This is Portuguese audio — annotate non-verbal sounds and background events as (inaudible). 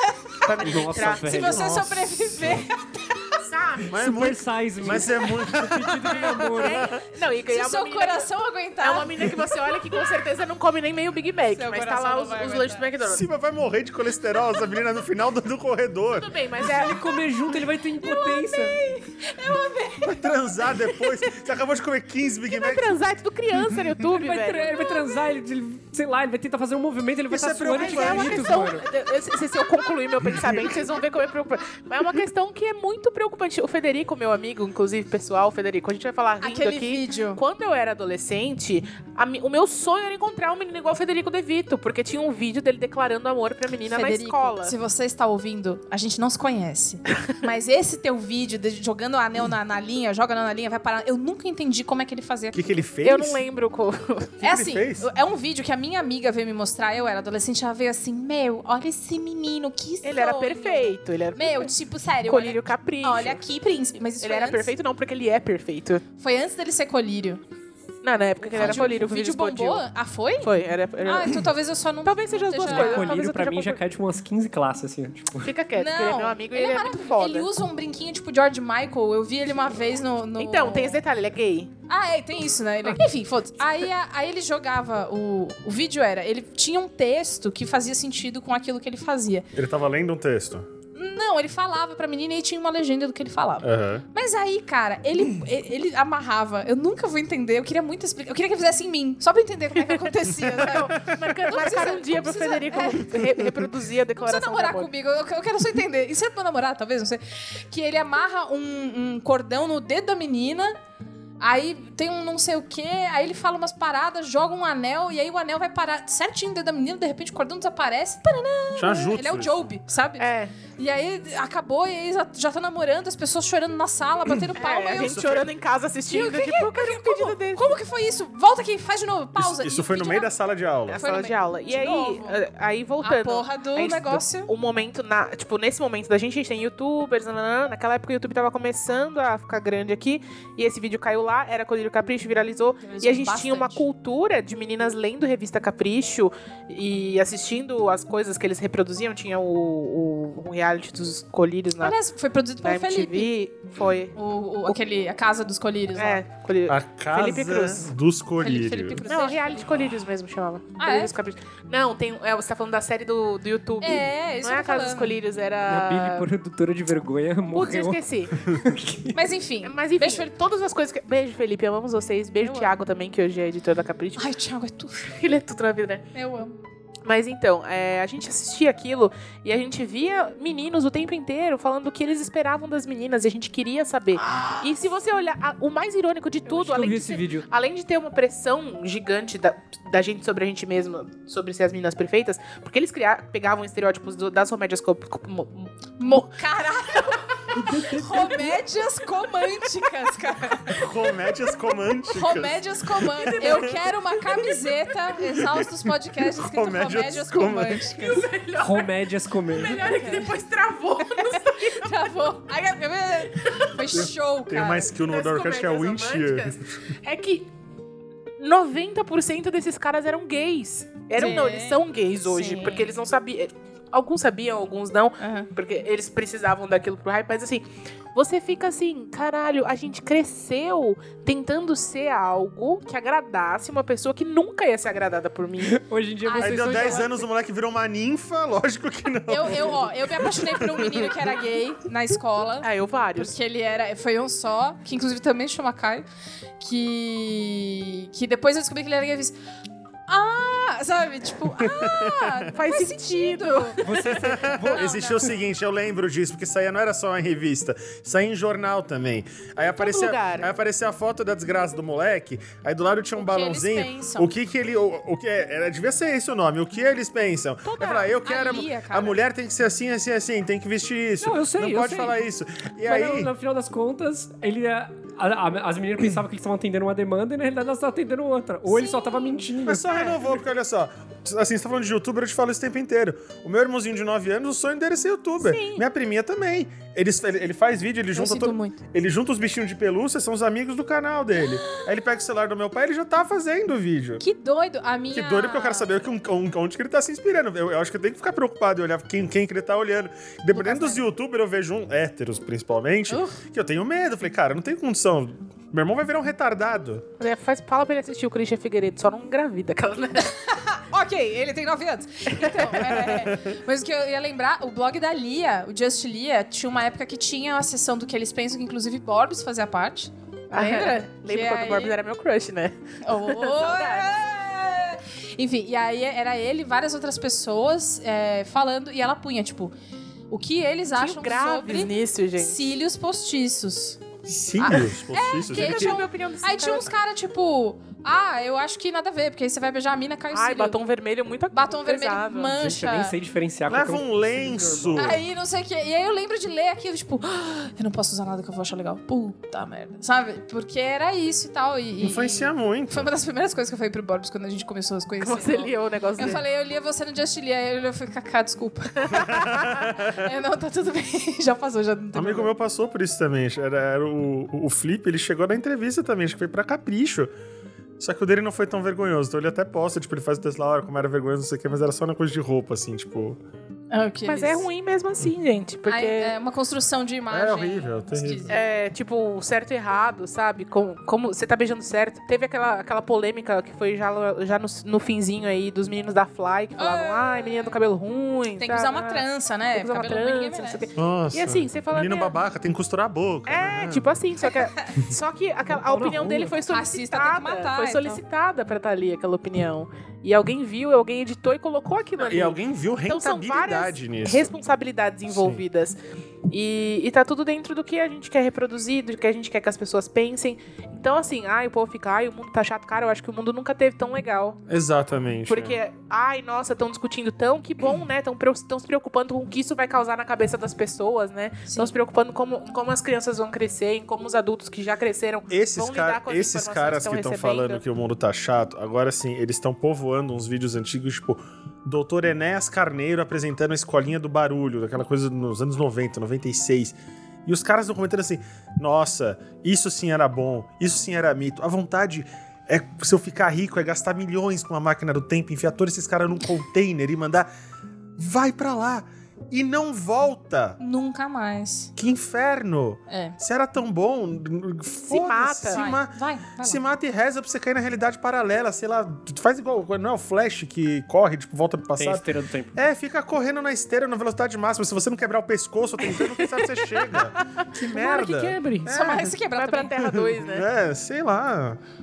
pra menina Nossa, entrar. velho. Se você Nossa. sobreviver, Sabe? Mas é Super muito- size, me. Mas é muito. (laughs) pedido de namoro. Não, e se ganhar o uma seu menina que- coração aguentar. É uma menina que você olha que com certeza não come nem meio Big Mac, Seu mas tá coração lá não os, vai os aguentar. lanches do McDonald's. Cima vai morrer de colesterol, essa menina no final do, do corredor. Tudo bem, mas é. Ele comer junto, ele vai ter impotência. Vai transar depois. Você acabou de comer 15 Big Vai Mac. transar, é tudo criança no YouTube, Ele vai, tra- velho. ele vai transar, ele, ele- sei lá, ele vai tentar fazer um movimento, ele vai Isso estar é suando de Mas é uma Muito jeito, questão. mano. eu- Se, se eu concluir meu pensamento, vocês vão ver como é preocupante. Mas é uma questão que é muito preocupante. O Federico, meu amigo, inclusive pessoal, Federico, a gente vai falar rindo Aquele aqui. vídeo. Quando eu era adolescente, a mi- o meu sonho era encontrar um menino igual o Federico De Vito, porque tinha um vídeo dele declarando amor pra menina na Federico, escola. se você está ouvindo, a gente não se conhece. Mas esse teu vídeo de- jogando o anel na, na linha, joga o anel na linha, vai parar. Eu nunca entendi como é que ele fazia. O que, que ele fez? Eu não lembro como. é que ele assim, fez? é um vídeo que a minha amiga veio me mostrar, eu era adolescente, ela veio assim, meu, olha esse menino, que (laughs) Ele era sonho." perfeito. Ele era Meu, tipo, sério, olha, Um colírio capricho. olha aqui, príncipe. Mas isso Ele foi era antes- perfeito, não, porque ele é perfeito. Foi antes dele ser colírio. Não, na época que ele era Vídeo- colírio, o vídeo explodiu. bombou? Ah, foi? Foi, era. era- Ah, então talvez eu só não. Talvez seja as não duas esteja- coisas. O talvez colírio eu pra esteja mim já confundindo. cai de umas 15 classes, assim, tipo. Fica quieto, porque ele é meu amigo e ele, é muito maravilhoso. foda. Ele usa um brinquinho tipo George Michael. Eu vi ele uma vez no. no- Então, tem esse detalhe, ele é gay. Ah, é, tem isso, né? Ele- Enfim, foda-se. Aí, a- aí ele jogava. O, o vídeo era. Ele tinha um texto que fazia sentido com aquilo que ele fazia. Ele tava lendo um texto. Não, ele falava pra menina e tinha uma legenda do que ele falava. Aham. Mas aí, cara, ele, ele ele amarrava. Eu nunca vou entender. Eu queria muito explicar. Eu queria que ele fizesse em mim, só pra entender como é que acontecia. sabe? Marca, Não marcaram precisa- um dia não pro precisa- Federico é. re- reproduzir a Não precisa declaração de namorar amor. comigo, eu, eu quero só entender. E se é meu namorado, talvez, não sei. Que ele amarra um, um cordão no dedo da menina, aí tem um não sei o quê, aí ele fala umas paradas, joga um anel, e aí o anel vai parar certinho no dedo da menina, de repente o cordão desaparece. Paraná, Já junto. ele é o Job, sabe? É, E aí acabou, e aí já- já tá namorando, as pessoas chorando na sala, batendo é, palma. a e eu- gente chorando em casa assistindo, tipo, eu quero um pedido desse. é? Como que foi isso? Volta aqui, É. faz de novo, pausa. Isso, isso foi no pediu meio na- da sala de aula. Na Foi sala no de meio. aula. E De aí, novo. eh, aí voltando. A porra do aí, negócio. O momento na. Tipo, nesse momento da gente, a gente tem youtubers, nananã. naquela época o YouTube tava começando a ficar grande aqui. E esse vídeo caiu lá, era Colírio Capricho, viralizou. E a gente tinha uma Bastante. cultura de meninas lendo revista Capricho e assistindo as coisas que eles reproduziam. Tinha o, o, o reality dos colírios na, Aliás, foi produzido na pelo Felipe. MTV. Foi. O, o- aquele, a casa dos colírios lá. É, colírio. Ah. A casa Felipe Cruz. dos Felipe- colírios. Felipe Cruz. Não, é reality colírios mesmo chamava. Ah, Colírios Capricho. é? Não, tem, é, você tá falando da série do, do YouTube. É, isso Não é que a eu tô Casa dos falando. Colírios, A Billy, era. produtora de vergonha, Putz, eu morreu. esqueci. Mas enfim. Mas enfim, Beijo, Felipe. todas as coisas que. Beijo, Felipe. Amamos vocês. Beijo, Eu Thiago também, que hoje é editor da Capricho. Ai, Thiago, é tudo. (laughs) Ele é tudo na vida, né? Eu (laughs) amo. Mas então, é, a gente assistia aquilo e a gente via meninos o tempo inteiro falando o que eles esperavam das meninas e a gente queria saber. Ah. E se você olhar, a- o mais irônico de Eu acho que tudo, eu além vi de, esse ser- vídeo. além de ter uma pressão gigante da, da gente sobre a gente mesma, sobre ser as meninas perfeitas, porque eles cria- pegavam estereótipos do- das comédias co- co- mo- Mo... Caralho! Romédias comânticas, cara. (laughs) Comédias comânticas. Romédias comânticas. Eu quero uma camiseta exaustos podcasts escrito Romédias Romédias comânticas. Comédias comer. Melhor é que depois travou. Travou. Tá Ai, Foi show, cara. Tem uma skill no das Dorcast que é comédias Wind Shear. (laughs) românticas É que 90% desses caras eram gays. Eram, Sim. não, eles são gays hoje, Sim. porque eles não sabiam. eh, Alguns sabiam, alguns não, Aham. porque eles precisavam daquilo pro hype, mas assim. Você fica assim, caralho, a gente cresceu tentando ser algo que agradasse uma pessoa que nunca ia ser agradada por (laughs) mim. Hoje em dia Ai, vocês Aí deu são 10 de- anos, o moleque virou uma ninfa, lógico que não. Eu, eu, ó, eu me apaixonei por um menino que era gay na escola. Ah, eu vários. Porque ele era. Foi um só, que inclusive também chama Caio. Que. Que depois eu descobri que ele era gay e fiz. Ah! Sabe? Tipo, ah! Faz sentido. Pô, Existia o seguinte, eu lembro disso, porque saía não era só em revista, saía em jornal também. Aí aparecia, lugar. aí aparecia a foto da desgraça do moleque, aí do lado tinha um eles balãozinho. pensam. O que que ele. O, o que é, era, devia ser esse o nome, o que eles pensam. Aí falava, "Ah, eu quero. a mu- alia, cara. a mulher tem que ser assim, assim, assim, tem que vestir isso. Não, eu sei, eu pode sei. falar isso. E Mas aí. no, no final das contas, ele a- a- as meninas pensavam que eles estavam atendendo uma demanda e na realidade elas estavam atendendo outra. Ou ele só tava mentindo. Mas só renovou, porque olha só. Assim, você tá falando de youtuber, eu te falo isso o tempo inteiro. O meu irmãozinho de 9 anos, o sonho dele é ser youtuber. Minha priminha também. Ele, ele faz vídeo, ele junta sinto todo- muito. Ele junta os bichinhos de pelúcia, são os amigos do canal (gasps) dele. Aí ele pega o celular do meu pai ele já tá fazendo o vídeo. Que doido. A minha. Que doido, porque eu quero saber o que um- um- onde que ele tá se inspirando. Eu, eu acho que eu tenho que ficar preocupado e olhar quem, quem que ele tá olhando. Dependendo dos youtubers, eu vejo um héteros, principalmente, Uh. que eu tenho medo. Falei, cara, não tem condição. Meu irmão vai virar um retardado. É, Faz, fala pra ele assistir o Christian Figueiredo, só não engravida aquela. né? Ok, ele tem 9 anos. Então, é, mas o que eu ia lembrar, o blog da Lia, o Just Lia, tinha uma época que tinha a sessão do que eles pensam, que inclusive Borbs fazia parte. (laughs) Lembra? Lembro Que quando É, aí- o Borbs era meu crush, né? Oh, é. Enfim, e aí era ele e várias outras pessoas é, falando, e ela punha, tipo, o que eles acham Tinha graves Tá sobre nisso, gente. cílios postiços. (laughs) Cílios, postiços. É, que ele ele tinha- tinha- um opinião desse Aí tinha uns caras, tipo, ah, eu acho que nada a ver, porque aí você vai beijar a mina, cai o Ai, cílio. batom vermelho muito Batom vermelho, pesado. mancha. Gente, eu nem sei diferenciar. Leva qual que é um o- lenço. Aí não sei o que. E aí eu lembro de ler aquilo, tipo, "Ah, eu não posso usar nada que eu vou achar legal. Puta merda. Sabe? Porque era isso e tal. E, e- Influencia muito. Foi uma das primeiras coisas que eu falei pro Borbs quando a gente começou as coisas. Você lia o negócio Eu dele. falei, eu lia você no Just Lia. Aí ele olhou e falou, Cacá, desculpa. (laughs) eu, não, tá tudo bem. (laughs) Já passou, já não Um tem amigo problema. meu passou por isso também. Era, era o, o Flip, ele chegou na entrevista também, acho que foi pra capricho. Só que o dele não foi tão vergonhoso. Então ele até posta, tipo, ele faz o teste lá, "Olha como era vergonhoso, não sei o quê, mas era só na coisa de roupa, assim, tipo. Ah, o que Mas é eles- ruim mesmo assim, gente. Porque Aí, é uma construção de imagem. É horrível, terrível. esquisita. Ah, é, tipo, o certo e errado, sabe? Com- como você tá beijando certo. Teve aquela, aquela polêmica que foi já, já no, no finzinho aí dos meninos da Fly, que falavam, ai, menina do cabelo ruim. É. Tem que usar sabe? É. uma trança, né? Tem que usar uma Cabelo ruim, ninguém trança, não sei o merece. quê. Nossa. E assim, você fala, Menino né? babaca, tem que costurar a boca. É, né? tipo assim, só que, a, só que aquela- a Pau na opinião rua. dele foi Racista tem que solicitada. matar, foi então. solicitada pra estar ali aquela opinião. E alguém viu, alguém editou e colocou aquilo ali. E alguém viu Então são várias rentabilidade nisso. responsabilidades envolvidas. E, e tá tudo dentro do que a gente quer reproduzir, do que a gente quer que as pessoas pensem. Então, assim, ai, o povo fica, ai, o mundo tá chato, cara. Eu acho que o mundo nunca teve tão legal. Exatamente. é. Porque, ai, nossa, estão discutindo tão, que bom, né? Estão se preocupando com o que isso vai causar na cabeça das pessoas, né? Estão Então, se preocupando como, como as crianças vão crescer, em como os adultos que já cresceram Esses, vão lidar cara- com as esses informações caras que que estão estão recebendo. falando que o mundo tá chato, agora sim, eles estão povoando uns vídeos antigos, tipo, Doutor Enéas Carneiro apresentando a escolinha do barulho, daquela coisa nos anos 90, 96. E os caras estão comentando assim: nossa, isso sim era bom, isso sim era mito. A vontade é, se eu ficar rico, é gastar milhões com a máquina do tempo, enfiar todos esses caras num container e mandar. Vai pra lá! E não volta! Nunca mais. Que inferno! É. Se era tão bom, foda-se, mata. Se Vai, ma- vai, vai lá. se mata e reza pra você cair na realidade paralela, sei lá, faz igual, não é o Flash que corre, tipo, volta pro Tem a passado. esteira do tempo. É, fica correndo na esteira na velocidade máxima. Se você não quebrar o pescoço tentando, quem sabe você chega. Que Tomara merda. que quebre. Só mais se quebrar Vai pra também. Terra 2, é, (laughs) né? É, sei lá.